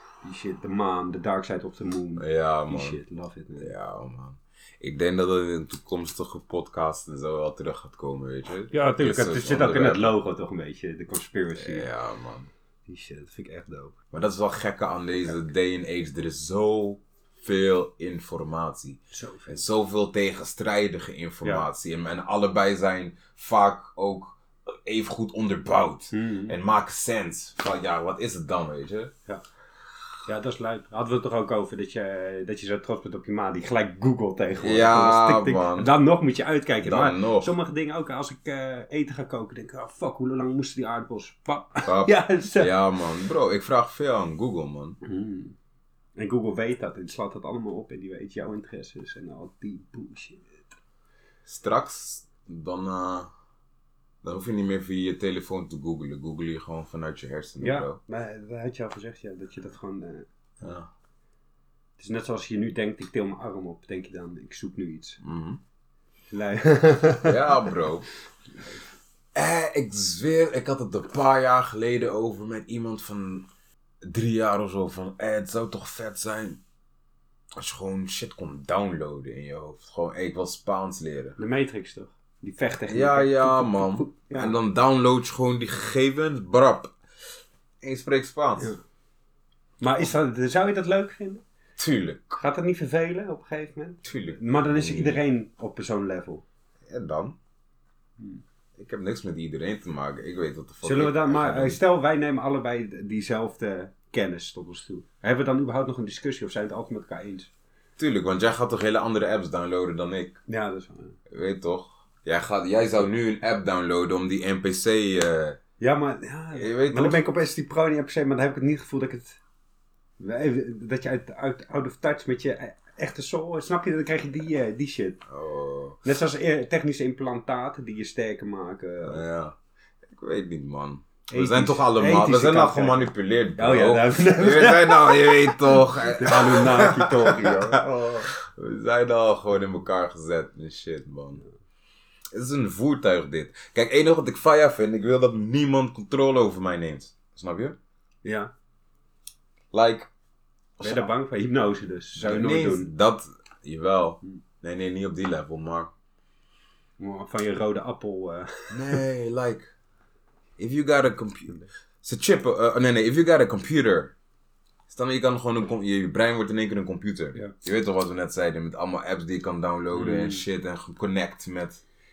Die shit, de maan, de dark side of the moon. Ja, Die man. shit, love it, man. Ja, man. Ik denk dat het in toekomstige podcasts en zo wel terug gaat komen, weet je. Ja, natuurlijk. Dit Het soort zit ook in het onderwerpen. logo toch een beetje, de conspiracy. dus Ja, man. Die shit, dat vind ik echt dope. Maar dat is wel gekke aan deze day and age. Er is zo veel informatie. Zo En vet. zoveel tegenstrijdige informatie. En, en allebei zijn vaak ook even goed onderbouwd. Hmm. En maken sens. Van ja, wat is het dan, weet je? Ja, dat is leuk. Hadden we het toch ook over dat je, dat je zo trots bent op je ma die gelijk googelt tegenwoordig. Ja, Gewoon tik, tik. man. Dan nog moet je uitkijken. Dan maar nog. sommige dingen ook. Als ik eh, eten ga koken, denk ik, oh fuck, hoe lang moesten die aardappels? Pap. Pap. Ja, zo. Ja, man. Bro, ik vraag veel aan Google, man. Hmm. En Google weet dat en slaat dat allemaal op en die weet jouw interesses en al die bullshit. Straks, dan, eh, dan hoef je niet meer via je telefoon te googlen. Google je gewoon vanuit je hersenen, Ja, bro. maar dat had je al gezegd, ja, dat je dat gewoon... eh, Ja. het is net zoals je nu denkt, ik til mijn arm op, denk je dan, ik zoek nu iets. Mhm. Lui. Ja, bro. Eh, ik zweer, ik had het een paar jaar geleden over met iemand van drie jaar of zo. Van, eh, het zou toch vet zijn als je gewoon shit kon downloaden in je hoofd. Gewoon, eh, ik wil Spaans leren. De Matrix toch? Die vechttechniek. Ja, ja, man. Ja. En dan download je gewoon die gegevens, brap. En je spreekt Spaans. Ja. Maar is dat, zou je dat leuk vinden? Tuurlijk, Gaat dat niet vervelen op een gegeven moment? tuurlijk. Maar dan is iedereen op zo'n level. En dan? Ik heb niks met iedereen te maken. Ik weet wat de fuck Zullen we ik dan ga maar, doen. eh, stel wij nemen allebei d- diezelfde kennis tot ons toe. Hebben we dan überhaupt nog een discussie of zijn we het altijd met elkaar eens? Tuurlijk, want jij gaat toch hele andere apps downloaden dan ik. Ja, dat is wel. Weet toch? Jij, gaat, jij zou nu een app downloaden om die NPC. eh, Ja, maar, ja, Je weet maar toch? dan ben ik opeens die pro niet per se, maar dan heb ik het niet het gevoel dat ik het. Wij- Dat je uit, uit out of touch met je e- echte soul. Snap je? Dan krijg je die, eh, die shit. oh, Net zoals eer- technische implantaten die je sterker maken. nou ja. Ik weet niet, man. We Ethisch- zijn toch allemaal. We ethische zijn al kant, hè? gemanipuleerd, bro. Oh ja, daar- We zijn al, je weet toch. De Anunnaki toch, joh. We zijn al gewoon in elkaar gezet en shit, man. Het is een voertuig, dit. Kijk, het enige wat ik van jou vind, ik wil dat niemand controle over mij neemt. Snap je? Ja. Like, Ben je daar bang voor? Hypnose dus. Zou je nooit nee, doen. dat, jawel. Nee, nee, niet op die level, maar... Maar Van je rode appel. eh, Nee, like, if you got a computer, ze chippen, eh, nee, nee, if you got a computer, stel je kan gewoon een, com- je brein wordt in één keer een computer. Ja. Je weet toch wat we net zeiden, met allemaal apps die je kan downloaden Mm. en shit en connect met